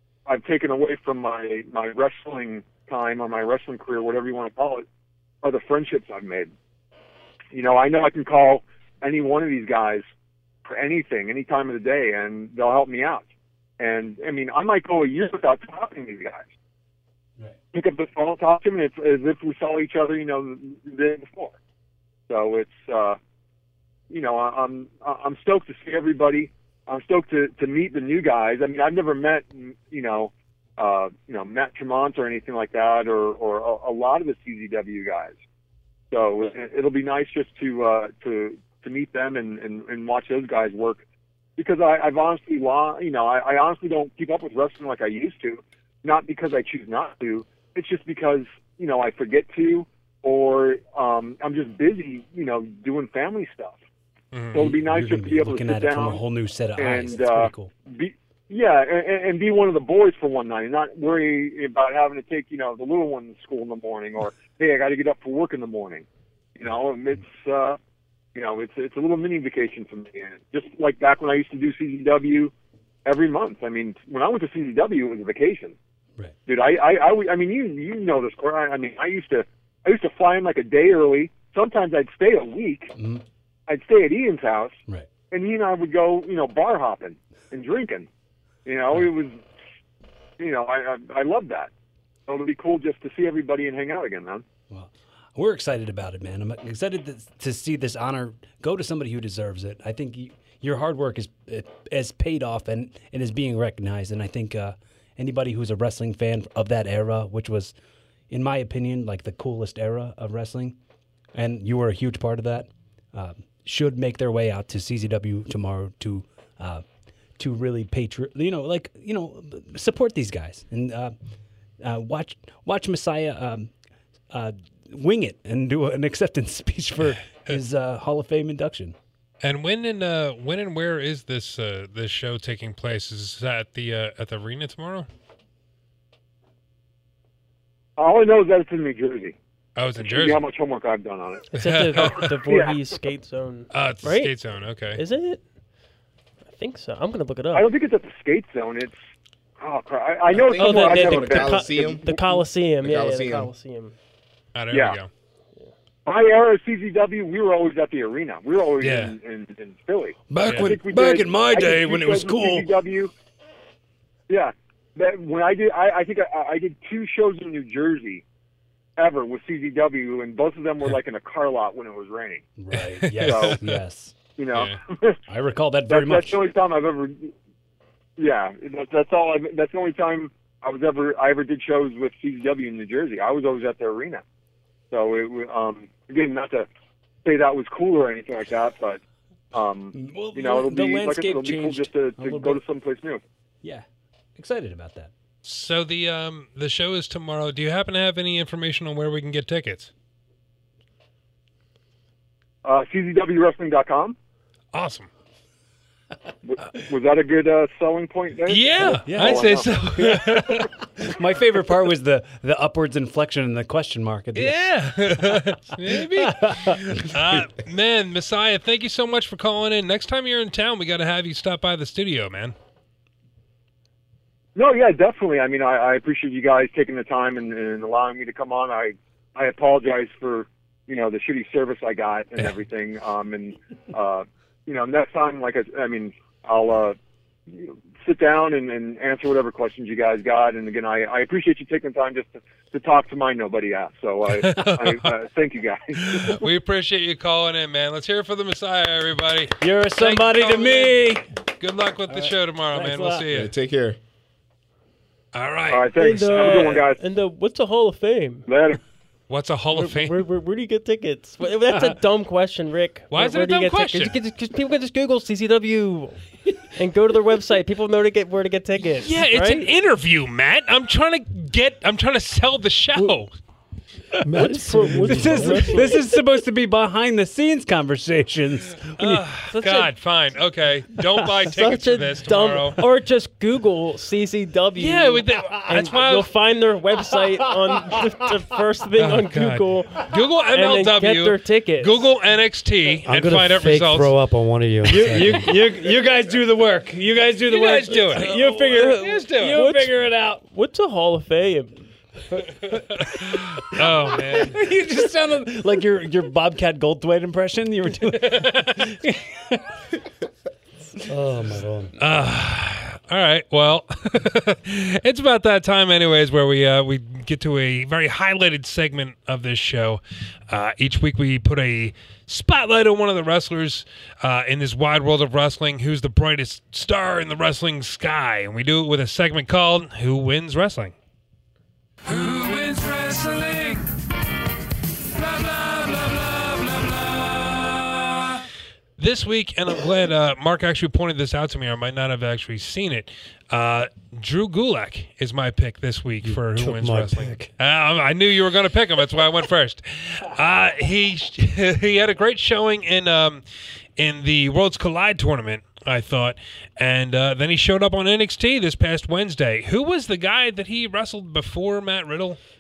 I've taken away from my my wrestling time or my wrestling career, whatever you want to call it, are the friendships I've made. You know, I know I can call any one of these guys for anything, any time of the day, and they'll help me out. And I mean, I might go a year without talking to these guys pick up the phone, talk to him, and it's as if we saw each other, you know, the day before. So it's, uh, you know, I- I'm I'm stoked to see everybody. I'm stoked to to meet the new guys. I mean, I've never met, you know, uh, you know, Matt Tremont or anything like that, or or a, a lot of the CZW guys. So it, it'll be nice just to uh, to to meet them and, and and watch those guys work. Because I, I've honestly, lo- you know, I, I honestly don't keep up with wrestling like I used to. Not because I choose not to, it's just because you know I forget to, or um, I'm just busy, you know, doing family stuff. Mm-hmm. So it'd be nice just to be able looking to at sit it down from a whole new set of eyes. and That's uh, pretty cool. be, yeah, and, and be one of the boys for one night, and not worry about having to take you know the little one to school in the morning, or hey, I got to get up for work in the morning. You know, and it's uh, you know it's it's a little mini vacation for me, and just like back when I used to do CZW every month. I mean, when I went to CZW, it was a vacation. Right. Dude, I I, I, would- I mean you you know this, Corey. I, I mean I used to I used to fly in like a day early. Sometimes I'd stay a week. I'd stay at Ian's house, Right. and he and I would go, you know, bar hopping and drinking. You know, it was, you know, I I, I love that. So it'll be cool just to see everybody and hang out again, man. We're excited about it, man. I'm excited to, to see this honor go to somebody who deserves it. I think you, your hard work is is paid off and, and is being recognized. And I think uh, anybody who's a wrestling fan of that era, which was, in my opinion, like the coolest era of wrestling, and you were a huge part of that, uh, should make their way out to CZW tomorrow to. Uh, to really patri- you know, like you know, support these guys and uh, uh, watch watch Messiah um, uh, wing it and do an acceptance speech for his uh, Hall of Fame induction. And when and uh, when and where is this uh, this show taking place? Is it at the uh, at the arena tomorrow? All I know is that it's in New Jersey. Oh, it's in It shows you Jersey. How much homework I've done on it? It's at the, the Voorhees skate zone. Oh, it's the right? skate zone, okay. Isn't it? I think so. I'm gonna look it up. I don't think it's at the skate zone. It's oh crap. I, I know it's oh, somewhere the, I've the, never the, been. the, Coliseum. The Coliseum. The yeah, yeah, the Coliseum. Coliseum. Ah, there we Yeah. go. My era of CZW, we were always at the arena. We were always Yeah. in, in, in Philly. Back I when- think we back did- in my I did day two when it was shows with cool. CZW. Yeah, that, when I did, I, I think I, I did two shows in New Jersey ever with CZW, and both of them were like in a car lot when it was raining. Right. Yes. yes. You know, I recall that very that's, That's much. the only time I've ever. Yeah, that's, that's all. I, that's the only time I was ever. I ever did shows with CZW in New Jersey. I was always at the arena. So it, wa- um, again, not to say that was cool or anything like that, but um, you know, it'll the be like I said, landscape it'll be cool changed just to, a to little go bit. to someplace new. Yeah, excited about that. So the um the show is tomorrow. Do you happen to have any information on where we can get tickets? Uh, CZWWrestling.com. Awesome. Was, was that a good uh, selling point there? Yeah, Oh, I'd say wow. so. My favorite part was the the upwards inflection and the question mark at the end. Yeah, maybe. Uh, man, Messiah, thank you so much for calling in. Next time you're in town, we got to have you stop by the studio, man. No, yeah, definitely. I mean, I, I appreciate you guys taking the time and, and allowing me to come on. I I apologize for you know the shitty service I got and everything. Um, and uh, you know, next time, like I, I mean, I'll uh, you know, sit down and, and answer whatever questions you guys got. And again, I, I appreciate you taking the time just to, to talk to my nobody ass. So I, I uh, thank you guys. We appreciate you calling in, man. Let's hear it for the Messiah, everybody. You're Thanks for somebody to calling me. in. Good luck with the show tomorrow, Thanks man. a We'll lot. see you. Yeah, take care. All right. All right, thanks. And, Have a good one, uh, guys. And the, what's the Hall of Fame? Later. What's a Hall of Fame? Where, where, where do you get tickets? Well, That's a dumb question, Rick. Why where, is it where a do you dumb get tickets? question? You can- 'cause people can just Google CCW and go to their website. People know to get where to get tickets. yeah, it's right? an interview, Matt. I'm trying to get. I'm trying to sell the show. Matt's This is this is supposed to be behind the scenes conversations. Such a God, fine, okay. Don't buy tickets Such for a this tomorrow. dumb, or just Google CCW. Yeah, with the- and that's why I you'll was- find their website on the first thing Oh, on God. Google. Google MLW. then get their tickets. Google NXT I'm and gonna find out fake results. throw up on one of you. in a second. you, you you guys do the work. You guys do the You work. guys do it. You figure. You guys do it. You What's- figure it out. What's a Hall of Fame? Oh man. you just sounded like your your Bobcat Goldthwait impression you were doing. oh my god. All right. Well, it's about that time, anyways, where we uh, we get to a very highlighted segment of this show. Uh, each week, we put a spotlight on one of the wrestlers uh, in this wide world of wrestling, who's the brightest star in the wrestling sky, and we do it with a segment called "Who Wins Wrestling." Who wins wrestling? Blah blah blah blah blah blah. This week, and I'm glad uh, Mark actually pointed this out to me. or I might not have actually seen it. Uh, Drew Gulak is my pick this week for who took wins my wrestling. pick. Uh, I I knew you were going to pick him. That's why I went first. Uh, he he had a great showing in um, in the Worlds Collide tournament, I thought, and uh, then he showed up on NXT this past Wednesday. Who was the guy that he wrestled before Matt Riddle?